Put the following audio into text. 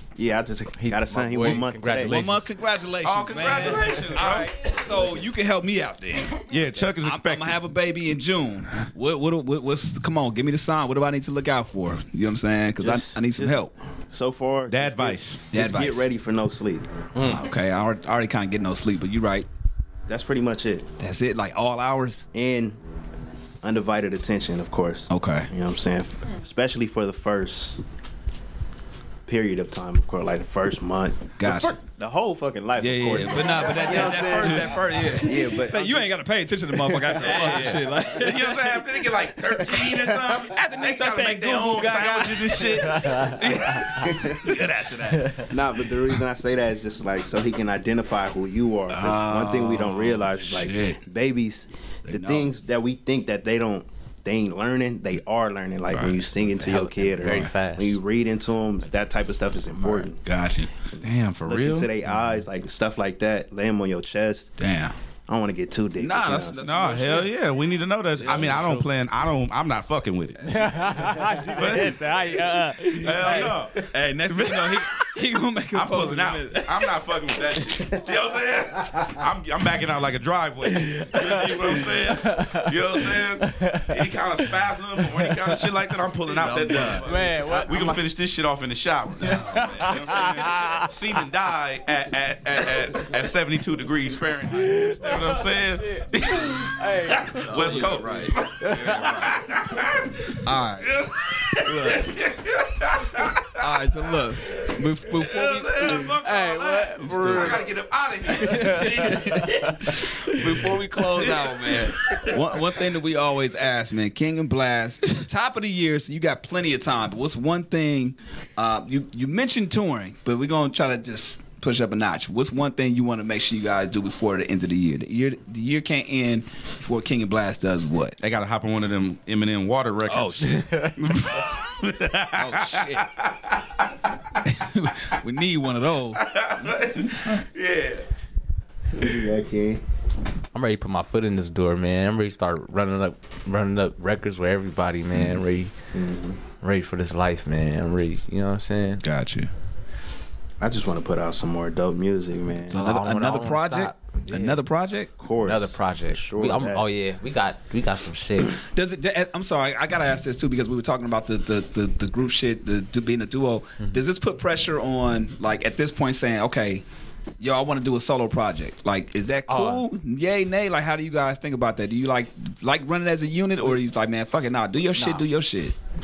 Yeah, I just got a son. He boy, one month today. congratulations. One month, congratulations. Oh, congratulations, Man. All right. So you can help me out then. Yeah, Chuck is I'm, I'm gonna have a baby in June. What, what, what, what's? Come on, give me the sign. What do I need to look out for? You know what I'm saying? Because Just- I, I need some just- help. So far, Dad just get- advice. Dad Just get advice. ready for no sleep. Mm. Okay, I already, kind of get no sleep, but you're right. That's pretty much it. That's it. Like all hours. And undivided attention, of course. Okay. You know what I'm saying? Especially for the first period of time, of course, like the first month, Gotcha. the whole fucking life. Yeah, of yeah, course. yeah. But nah, but that, You know that, what that I'm first, that first, yeah. Yeah, but Like, you ain't gotta pay attention to the motherfucker after all that shit. Like, You know what I'm saying? After they get like 13 or something, after they start saying their own sandwiches and shit. Good after that. Nah, but the reason I say that is just like so he can identify who you are. That's one thing we don't realize. is, Like Oh, shit. babies, the know. things that we think that they don't, they ain't learning. They are learning. Like when you sing into your kid, or very fast. when you read into them, that type of stuff is important. gotcha. Damn, for Look real. Mm-hmm. into their eyes, like stuff like that. Lay them on your chest. Damn. I don't want to get too deep. Nah, but you know that's- what I'm that's- No, hell yeah. We need to know that. I mean, I don't plan. I don't. I'm not fucking with it. Yes, I, uh, Hell no. Hey, next thing you know, he, he gonna make a I'm post pulling in a out. minute. I'm not fucking with that shit. You know what I'm saying? I'm, I'm backing out like a driveway. You know what I'm saying? You know what I'm saying? Any kind of spasm or any kind of shit like that, I'm pulling out that done. man, what? We gonna finish this shit off in the shower. Semen die at, at, at, at, at 72 degrees Fahrenheit. You know what I'm saying? West Coast, right? All right. Look. All right, so look. bef- Before Hey, what? For I real. gotta get up out of here. we, before we close out, man, one, one thing that we always ask, man, King and Blast, it's the top of the year, so you got plenty of time. But what's one thing uh, you you mentioned touring, but we're gonna try to just push up a notch. What's one thing you want to make sure you guys do before the end of the year? The year the year can't end before King and Blast does what? They gotta hop on one of them Eminem water records. Oh shit! oh shit! we need one of those. Yeah. saying? Yeah, King. I'm ready to put my foot in this door, man. I'm ready to start running up, running up records with everybody, man. Ready, ready for this life, man. I'm ready. You know what I'm saying? Got you. I just want to put out some more dope music, man. So another, I don't- I another don't project. stop. Yeah. Another project. Of course. Another project. sure, We- I'm- that- oh yeah, we got we got some shit. Does it? th- I'm sorry, I gotta ask this too because we were talking about the the, the, the group shit, the, du- being a duo. Mm-hmm. Does this put pressure on like at this point saying, okay, yo, I want to do a solo project? Like, is that Ah. cool? Yay, nay? Like, how do you guys think about that? Do you like like running as a unit, or he's like, man, fuck it, nah, do your shit, Nah. do your shit.